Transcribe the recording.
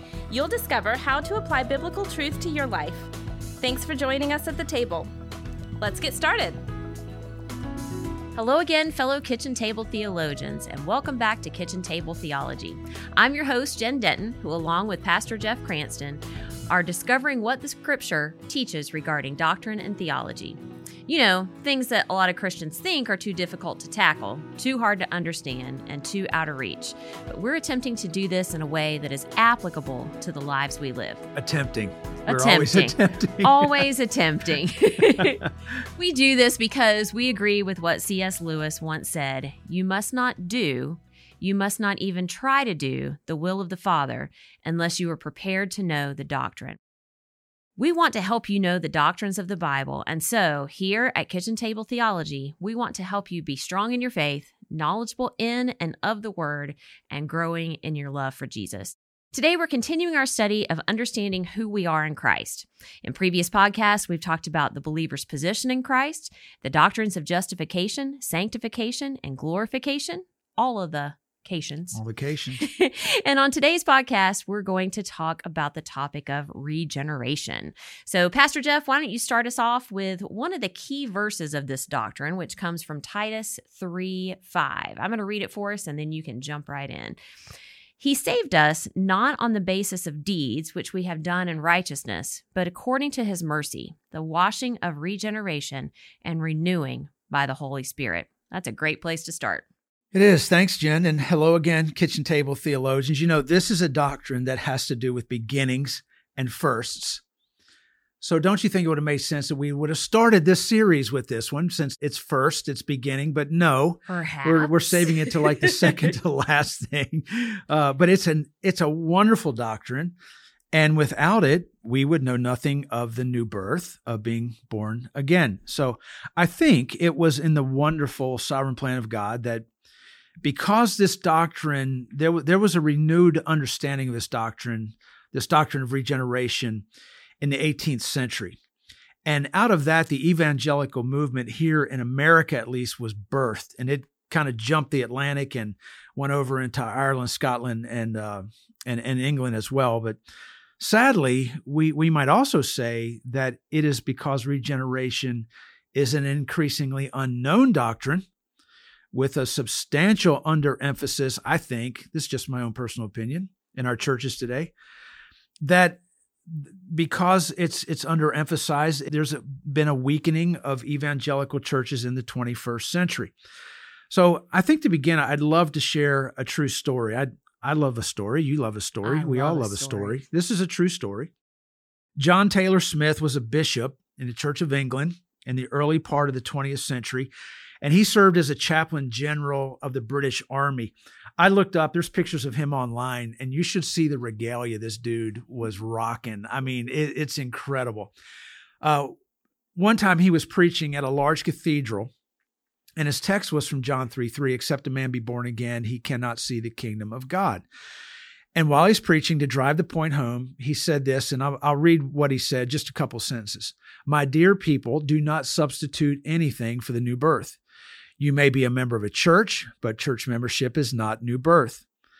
You'll discover how to apply biblical truth to your life. Thanks for joining us at the table. Let's get started. Hello again, fellow kitchen table theologians, and welcome back to Kitchen Table Theology. I'm your host, Jen Denton, who, along with Pastor Jeff Cranston, are discovering what the scripture teaches regarding doctrine and theology. You know, things that a lot of Christians think are too difficult to tackle, too hard to understand, and too out of reach. But we're attempting to do this in a way that is applicable to the lives we live. Attempting. We're attempting. always attempting. always attempting. we do this because we agree with what C.S. Lewis once said you must not do you must not even try to do the will of the Father unless you are prepared to know the doctrine. We want to help you know the doctrines of the Bible, and so here at Kitchen Table Theology, we want to help you be strong in your faith, knowledgeable in and of the Word, and growing in your love for Jesus. Today, we're continuing our study of understanding who we are in Christ. In previous podcasts, we've talked about the believer's position in Christ, the doctrines of justification, sanctification, and glorification, all of the vacations. On vacation. and on today's podcast, we're going to talk about the topic of regeneration. So, Pastor Jeff, why don't you start us off with one of the key verses of this doctrine, which comes from Titus 3 5. I'm going to read it for us and then you can jump right in. He saved us not on the basis of deeds which we have done in righteousness, but according to his mercy, the washing of regeneration and renewing by the Holy Spirit. That's a great place to start. It is. Thanks, Jen. And hello again, kitchen table theologians. You know, this is a doctrine that has to do with beginnings and firsts. So don't you think it would have made sense that we would have started this series with this one since it's first, it's beginning? But no, Perhaps. we're we're saving it to like the second to last thing. Uh, but it's an it's a wonderful doctrine, and without it, we would know nothing of the new birth of being born again. So I think it was in the wonderful sovereign plan of God that because this doctrine, there, there was a renewed understanding of this doctrine, this doctrine of regeneration in the 18th century. And out of that, the evangelical movement here in America, at least, was birthed. And it kind of jumped the Atlantic and went over into Ireland, Scotland, and, uh, and, and England as well. But sadly, we, we might also say that it is because regeneration is an increasingly unknown doctrine with a substantial underemphasis, I think, this is just my own personal opinion, in our churches today, that because it's it's underemphasized, there's been a weakening of evangelical churches in the 21st century. So I think to begin, I'd love to share a true story. I I love a story. You love a story. I we love all love a story. story. This is a true story. John Taylor Smith was a bishop in the Church of England in the early part of the 20th century and he served as a chaplain general of the British Army. I looked up, there's pictures of him online, and you should see the regalia this dude was rocking. I mean, it, it's incredible. Uh, one time he was preaching at a large cathedral, and his text was from John 3 3 Except a man be born again, he cannot see the kingdom of God. And while he's preaching to drive the point home, he said this, and I'll, I'll, read what he said, just a couple sentences. My dear people, do not substitute anything for the new birth. You may be a member of a church, but church membership is not new birth.